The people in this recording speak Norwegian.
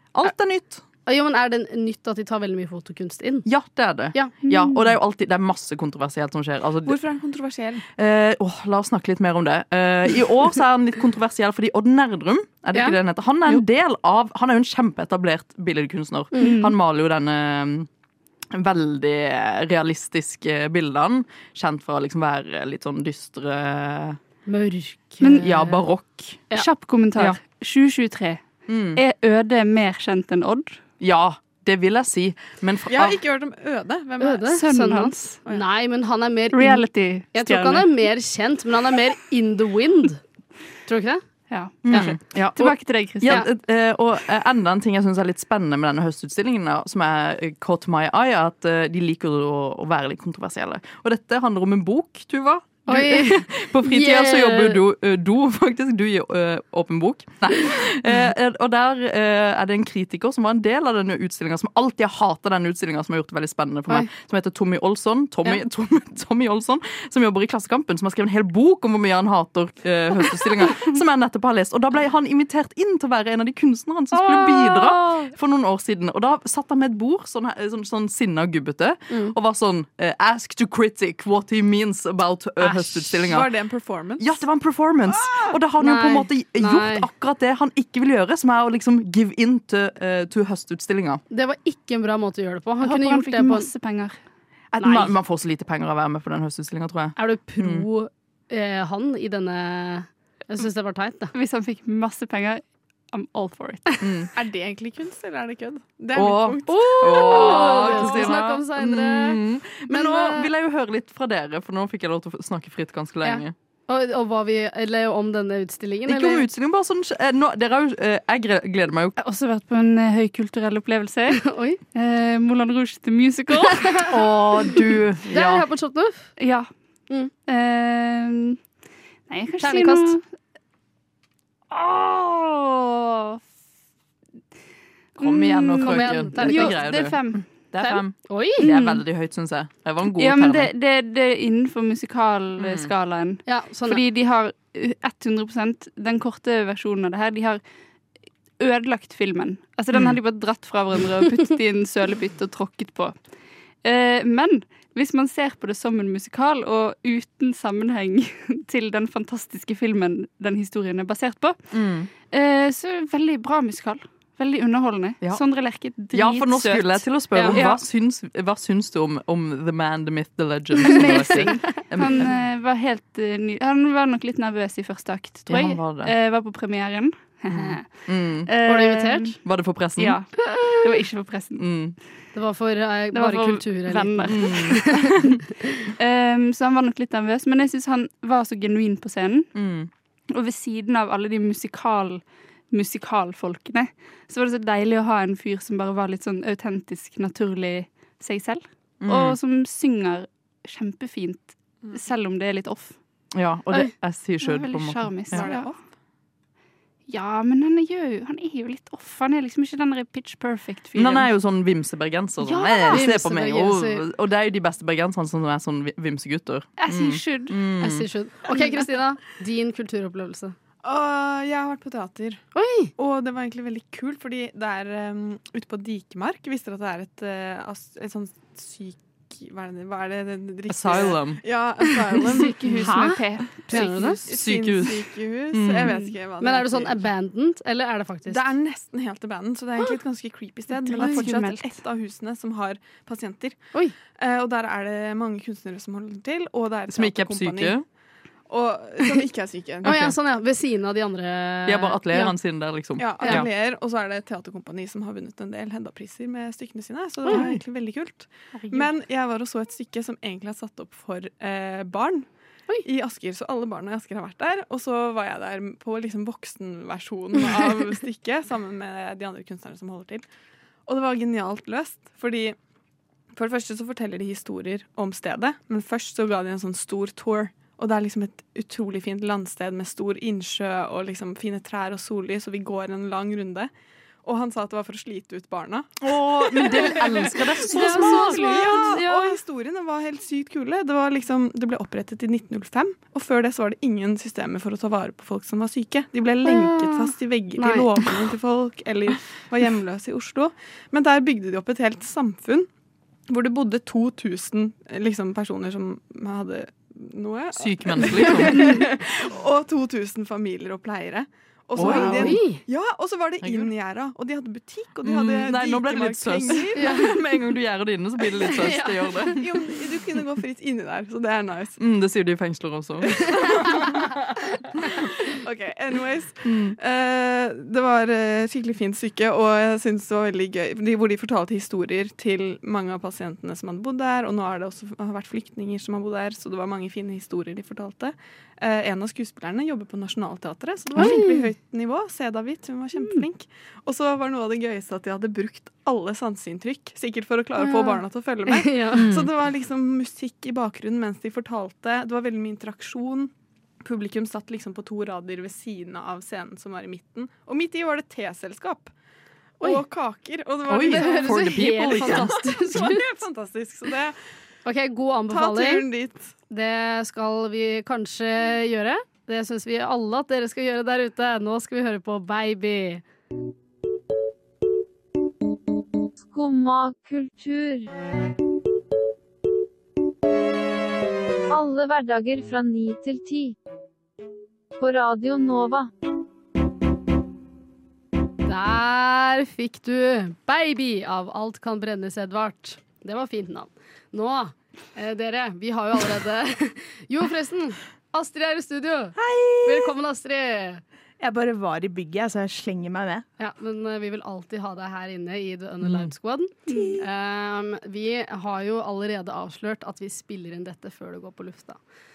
Alt er nytt. Ah, Jo, men er det nytt at de tar veldig mye fotokunst inn? Ja, det er det. Ja. Mm. og det er jo alltid det er masse kontroversielt som skjer. Altså, Hvorfor er den kontroversiell? eh, åh, la oss snakke litt mer om det. Eh, I år så er han litt kontroversiell fordi Odd Nerdrum er det Ja. ikke det han heter? Han er en del av Han er jo en kjempeetablert billedkunstner. Han maler jo denne mm, veldig realistiske bildene. Kjent for å liksom være litt sånn dystre Mørke Men- Ja, barokk. Ja. Kjapp kommentar. Ja. 2023. Mm. Er Øde mer kjent enn Odd? Ja, det vil jeg si. Men fra, Jeg har ikke hørt om Øde. Hvem er Øde? Sønnen Sønnen hans? Å, ja. Nei, men han er mer in, Jeg tror ikke han Reality-stjerne. er mer kjent, men han er mer in the wind. Tror du ikke det? Ja. Mm. Ja, og- Tilbake til deg, Kristian. Ja, eh, og eh, enda en ting jeg syns er litt spennende med denne høstutstillingen, da, som er eh, caught my eye, er at eh, de liker å, å være litt kontroversielle. Og dette handler om en bok, Tuva. Du, Oi. på fritida så Yeah. jobber du, eh, du faktisk. Du i eh, åpen bok. Nei. Eh, og der eh, er det en kritiker som var en del av denne utstillinga, som alltid har hata denne utstillinga, som har gjort det veldig spennende for Oi. meg, som heter Tommy Olsson. Tommy, Tommy, Tommy Olsson, som jobber i Klassekampen, som har skrevet en hel bok om hvor mye han hater uh, høstutstillinga, som jeg nettopp har lest. Og da ble han invitert inn til å være en av de kunstnerne som skulle bidra for noen år siden. Og da satt han med et bord, sånn, her- sånn, sånn sinna gubbete, og var sånn eh, Ask to critic what he means about uh, høstutstillinga. Var det en performance? Ja, det var en performance. Og da har han jo på en Ah! Nei. måte Nei. gjort akkurat det han ikke vil gjøre, som er å liksom give in til, eh, til høstutstillinga. Det var ikke en bra måte å gjøre det på. Han Jeg kunne håper han gjort fikk det på en masse penger. At Nei. Man, man får så lite penger av å være med på den høstutstillinga, tror jeg. Er du pro Mm. eh, han i denne Jeg syns det var teit, det. Hvis han fikk masse penger, I'm all for it. Er det egentlig kunst, eller er det kødd? Det er Åh. mitt punkt. Åh, det skal vi Kristina. snakke om senere. Mm. Men, Men, nå eh, vil jeg jo høre litt fra dere, for nå fikk jeg lov til å snakke fritt ganske lenge. Og, og hva vi Eller om denne utstillingen, Ikke om eller? utstillingen, bare sånn eh, nå, dere er jo, eh, Jeg gre- gleder meg jo Jeg har også vært på en eh, høykulturell opplevelse. Oi. Eh, Moulin Rouge the Musical. Å, du Det er ja. her på Chotnov. ja. Mm. Eh, nei, jeg kan ikke si noe Terningkast. Åh. Mm, Kom igjen nå, Kom frøken. igjen, der- Jo, Dette greier det er du. fem. Det er fem. Oi! Det er veldig høyt, syns jeg. Det var en god Ja, men det, terning. det, det er innenfor Mm. musikalskalaen. Ja, sånn Fordi de har uh, 100 den korte versjonen av det her. De har ødelagt filmen. Altså Den Mm. har de bare dratt fra hverandre og puttet i en sølepytt og tråkket på. Eh, men hvis man ser på det som en musikal, og uten sammenheng til den fantastiske filmen den historien er basert på, Mm. eh, så er det veldig bra musikal. Veldig underholdende. Ja. Sondre Lerche, dritsøt. Ja, for nå skulle jeg til å spørre Ja. hva, syns, hva syns du om, om The Man, The Myth, The Legend? Amazing. Em- Han em- eh, var helt eh, ny Han var nok litt nervøs i første akt, Ja, tror jeg. han var det. Eh, var på premieren. Mm. Eh, Var du invitert? Var det for pressen? Ja. Det var ikke for pressen. Mm. Det var for eh, Det var bare for kultureliten. venner. Mm. Um, så han var nok litt nervøs, men jeg syns han var så genuin på scenen. Mm. Og ved siden av alle de musikal musikalfolkene, så var det så deilig å ha en fyr som bare var litt sånn autentisk, naturlig seg selv. Mm. Og som synger kjempefint, selv om det er litt off. Ja, og det jeg sier Mm. Han sjøl, er på en veldig måte. sjarmis. Ja. Var det Ja. off? Ja, men han er, jo, han er jo litt off. Han er liksom ikke den der pitch perfect-fyren. Men han er jo sånn vimsebergenser. Sånn. Ja, «Nei, se på meg. Og, vimsebergenser. og det er jo de beste bergenserne som er sånn vi- vimsegutter. As he should. Mm. Jeg sier slutt. OK, Kristina. Din kulturopplevelse. Åh, jeg har vært på teater. Oi! Og det var egentlig veldig kult, fordi det er um, ute på Dikemark. Visste dere at det er et, eh, as- et sånn syk... Hva er det? Hva er det, det, det riktige- Asylum. Ja, asylum. Sykehus Hæ? med P. Mener du det? Sykehus. Sinnssykehus. Mm. Jeg vet ikke hva det Men er det sånn heter. abandoned, eller er det faktisk Det er nesten helt abandoned, så det er egentlig Ah, et ganske creepy sted. Men det er Dritskummelt. fortsatt ett av husene som har pasienter. Oi. Eh, og der er det mange kunstnere som holder til, og det er et Som ikke er på teaterkompani. syke. Og, som ikke er syke. Å ja, sånn ja. Ved siden av de andre De har bare atelierene sine der, liksom. Ja, atelier, Og så er det et teaterkompani som har vunnet en del Hedda-priser med stykkene sine. Så det var egentlig veldig kult. Men jeg var og så et stykke som egentlig er satt opp for eh, barn. Oi. I Asker, Så alle barna i Asker har vært der. Og så var jeg der på liksom voksenversjonen av stykket sammen med de andre kunstnerne som holder til. Og det var genialt løst, fordi for det første så forteller de historier om stedet, men først så ga de en sånn stor tour. Og det er liksom et utrolig fint landsted med stor innsjø og liksom fine trær og sollys, og vi går en lang runde. Og han sa at det var for å slite ut barna. Å, men det elsker det så Det er smart! så smart. Ja, og historiene var helt sykt kule. Det, var liksom, det ble opprettet i 1905, og før det så var det ingen systemer for å ta vare på folk som var syke. De ble Ah. lenket fast i vegger Nei. til låvene til folk, eller var hjemløse i Oslo. Men der bygde de opp et helt samfunn hvor det bodde 2000 liksom, personer som hadde noe. Syke mennesker, liksom. og 2000 familier og pleiere. Og så Oi. var det en Oi! ja, og så var det Herregud. inngjerda, og de hadde butikk, og de hadde Mm, nei, nå ble det litt søs. dikemarkpenger. Med en gang du gjerder det inne, så blir det litt søst. Det gjør det. Jo, men du kunne gå fritt inni der, så det er nice. Mm, det sier de i fengsler også. Ok, anyways. Eh, det var eh, skikkelig fint stykke, og jeg synes det var veldig gøy, de, hvor de fortalte historier til mange av pasientene som hadde bodd der, og nå har det også har vært flyktninger som har bodd der, så det var mange fine historier de fortalte. Eh, en av skuespillerne jobber på Nationaltheatret, så det var skikkelig høyt nivå. Seda Witt, hun var kjempeflink. Og så var noe av det gøyeste at de hadde brukt alle sanseinntrykk, sikkert for å klare å få Ja. barna til å følge med. ja. Så det var liksom musikk i bakgrunnen mens de fortalte. Det var veldig mye interaksjon. Publikum satt liksom på to rader ved siden av scenen som var i midten. Og midt i var det teselskap. Og kaker. Og det var Oi, det høres for jo the people, helt ikke sant? fantastisk var ut. helt fantastisk. Så det, OK, god ta anbefaling. turen dit. Det skal vi kanskje gjøre. Det syns vi alle at dere skal gjøre der ute. Nå skal vi høre på Baby. Skumma kultur. Alle hverdager fra ni til ti. På Radio Nova. Der fikk du Baby av Alt kan brennes, Edvard. Det var fint navn. Nå, eh, dere, vi har jo allerede Jo, forresten. Astrid er i studio. Hei! Velkommen, Astrid. Jeg bare var i bygget, jeg, så jeg slenger meg med. Ja, men eh, vi vil alltid ha deg her inne i The Mm. Underlined Squad. Um, vi har jo allerede avslørt at vi spiller inn dette før det går på lufta.